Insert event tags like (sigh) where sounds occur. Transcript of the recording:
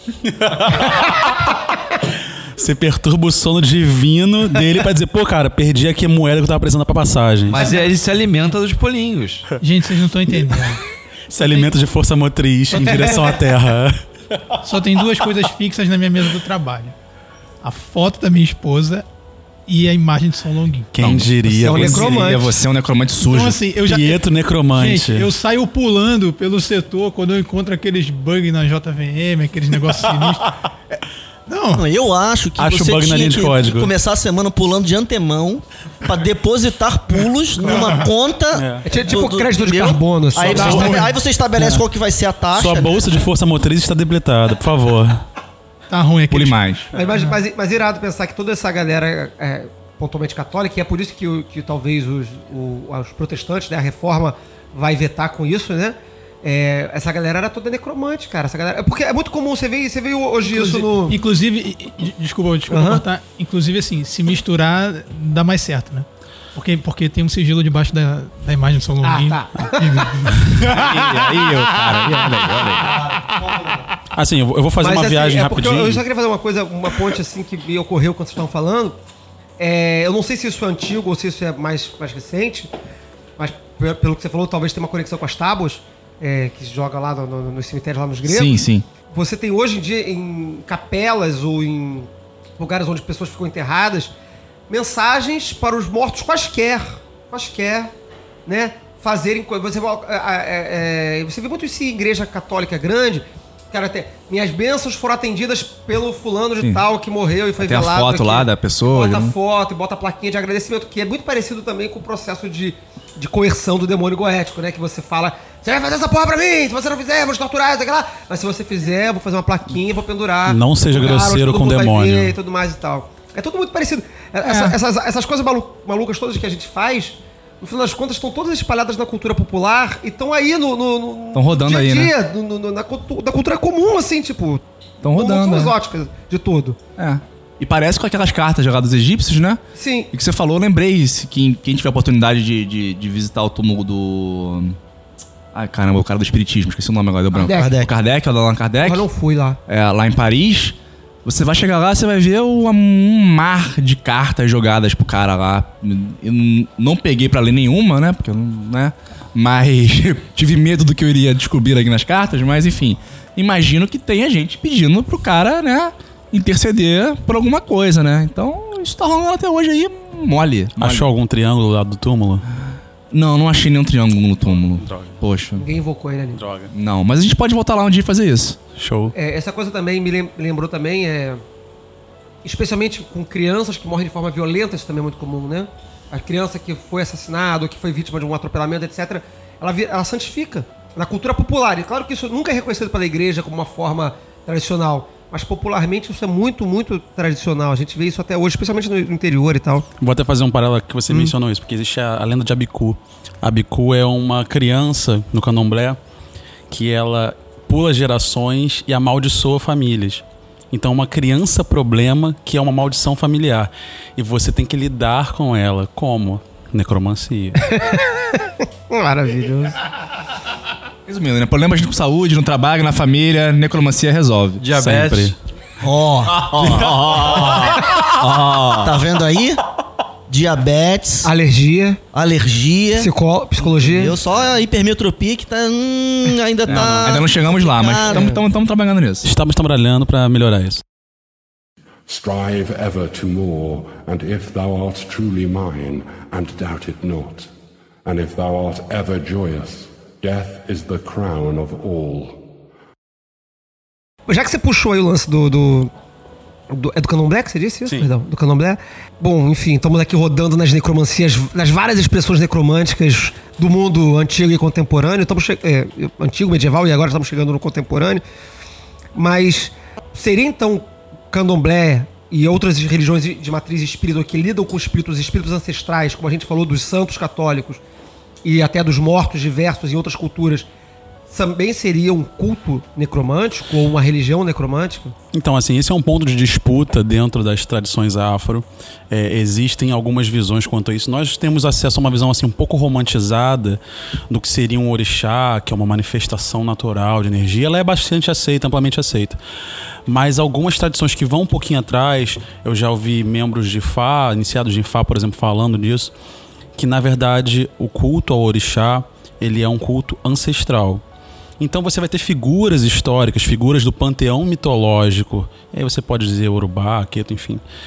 (laughs) Você perturba o sono divino dele pra dizer, pô, cara, perdi aqui a moeda que eu tava precisando pra passagem. Mas ele se alimenta dos polinhos. Gente, vocês não estão entendendo. Se alimenta de força motriz em direção à terra. Só tem duas coisas fixas na minha mesa do trabalho: a foto da minha esposa e a imagem de São Longuinho. Quem diria? você é um Quem necromante. Diria, Você é um necromante sujo. Então, assim, eu já. Pietro Necromante. Gente, eu saio pulando pelo setor quando eu encontro aqueles bugs na JVM, aqueles negócios sinistros. É, Não, eu acho que Acho você tinha que código. começar a semana pulando de antemão pra depositar pulos (laughs) numa conta. É tipo- tipo crédito de carbono, só Aí, você aí você estabelece qual que vai ser a taxa. Sua bolsa de força motriz está debletada, por favor. tá ruim Pule aquele. mais. Mas, mas, mas, mas irado pensar que toda essa galera é pontualmente católica, e é por isso que, que talvez os, o- os protestantes, né, a reforma vai vetar com isso, né? É, essa galera era toda necromante, cara. Essa galera, é porque é muito comum, você vê, você vê hoje isso no. Inclusive, desculpa, desculpa Aham. cortar. Inclusive, assim, se misturar dá mais certo, né? Porque, porque tem um sigilo debaixo da, da imagem do São Ah, tá. Aí, aí, eu, cara, aí, olha aí, olha aí. Assim, eu vou fazer Mas, uma assim, viagem é rapidinho. Eu, eu só queria fazer uma coisa, uma ponte assim que me ocorreu quando vocês estavam falando. É, eu não sei se isso é antigo ou se isso é mais, mais recente, mas pe- pelo que você falou, talvez tenha uma conexão com as tábuas, é, que se joga lá no, no, nos cemitérios, lá nos gregos. Sim, sim. você tem hoje em dia em capelas ou em lugares onde pessoas ficam enterradas mensagens para os mortos quaisquer, quaisquer, né? Fazerem coisas. Você, é, é, você vê muito isso em igreja católica grande. Cara, até, minhas bênçãos foram atendidas pelo fulano de Sim. tal que morreu e foi Tem a velado. foto aqui. lá da pessoa, Bota né? foto e bota a plaquinha de agradecimento, que é muito parecido também com o processo de, de coerção do demônio goético, né? Que você fala, você vai fazer essa porra pra mim, se você não fizer, eu vou te torturar, sei lá. Mas se você fizer, eu vou fazer uma plaquinha, vou pendurar. Não seja onde grosseiro com o demônio. ver E tudo mais e tal. É tudo muito parecido. Essa- essas, essas coisas malu- malucas todas que a gente faz, no final das contas, estão todas espalhadas na cultura popular e estão aí no. no, no Tão rodando dia a aí, né? dia, no- no- na, na cultura comum, assim, tipo. Tão não- rodando, é. são exóticas de todo. É. E parece com aquelas cartas jogadas dos egípcios, né? Sim. E que você falou, eu lembrei, se quem, quem tiver a oportunidade de, de, de visitar o túmulo do. Ai, caramba, o cara do Espiritismo, esqueci o nome agora, deu branco. Kardec. O Kardec, o Allan Kardec. Eu não fui lá. é, lá em Paris. Você vai chegar lá, você vai ver um mar de cartas jogadas pro cara lá. Eu não- peguei pra ler nenhuma, né? Porque eu não, né? Mas (laughs) tive medo do que eu iria descobrir aqui nas cartas, mas enfim. Imagino que tenha gente pedindo pro cara, né? Interceder por alguma coisa, né? Então, isso tá rolando até hoje aí mole. mole. Achou algum triângulo lá do túmulo? Não, não achei nenhum triângulo no túmulo. Droga. Poxa. Ninguém invocou ele ali. Droga. Não, mas a gente pode voltar lá um dia e fazer isso. Show. É, essa coisa também me lem- me lembrou também, é, especialmente com crianças que morrem de forma violenta, isso também é muito comum, né? A criança que foi assassinada ou que foi vítima de um atropelamento, etc., ela, ela santifica na cultura popular. E claro que isso nunca é reconhecido pela igreja como uma forma tradicional, mas popularmente isso é muito, muito tradicional. A gente vê isso até hoje, especialmente no interior e tal. Vou até fazer um paralelo que Hum. você mencionou isso, porque existe a, a lenda de Abiku. Abiku é uma criança no candomblé que ela pula gerações e amaldiçoa famílias. Então, uma criança problema que é uma maldição familiar. E você tem que lidar com ela. Como? Necromancia. (laughs) Maravilhoso. Resumindo, né? Problemas com saúde, no trabalho, na família, necromancia resolve. Diabetes. Sempre. Ó. (laughs) Tá vendo aí? Diabetes, Alergia, alergia. psicó- psicologia. Eu só a hipermetropia que tá. hum, ainda Não, tá. não, ainda não chegamos lá, mas estamos trabalhando nisso. Estamos trabalhando para melhorar isso. Strive ever to more, and if thou art truly mine, and doubt it not, and if thou art ever joyous, death is the crown of all. Já que você puxou aí o lance do. do, do- é do candomblé que você disse isso? Sim. Perdão, do candomblé. Bom, enfim, estamos aqui rodando nas necromancias, nas várias expressões necromânticas do mundo antigo e contemporâneo. Estamos é, antigo, medieval e agora estamos chegando no contemporâneo. Mas seria então candomblé e outras religiões de de matriz espírita que lidam com espíritos, espíritos ancestrais, como a gente falou dos santos católicos e até dos mortos diversos em outras culturas, também seria um culto necromântico ou uma religião necromântica? Então, assim, esse é um ponto de disputa dentro das tradições afro. É, existem algumas visões quanto a isso. Nós temos acesso a uma visão assim um pouco romantizada do que seria um orixá, que é uma manifestação natural de energia. Ela é bastante aceita, amplamente aceita. Mas algumas tradições que vão um pouquinho atrás, eu já ouvi membros de Fá, iniciados de Fá, por exemplo, falando disso, que na verdade o culto ao orixá, ele é um culto ancestral. Então você vai ter figuras históricas, figuras do panteão mitológico, aí você pode dizer Urubá, Queto, enfim,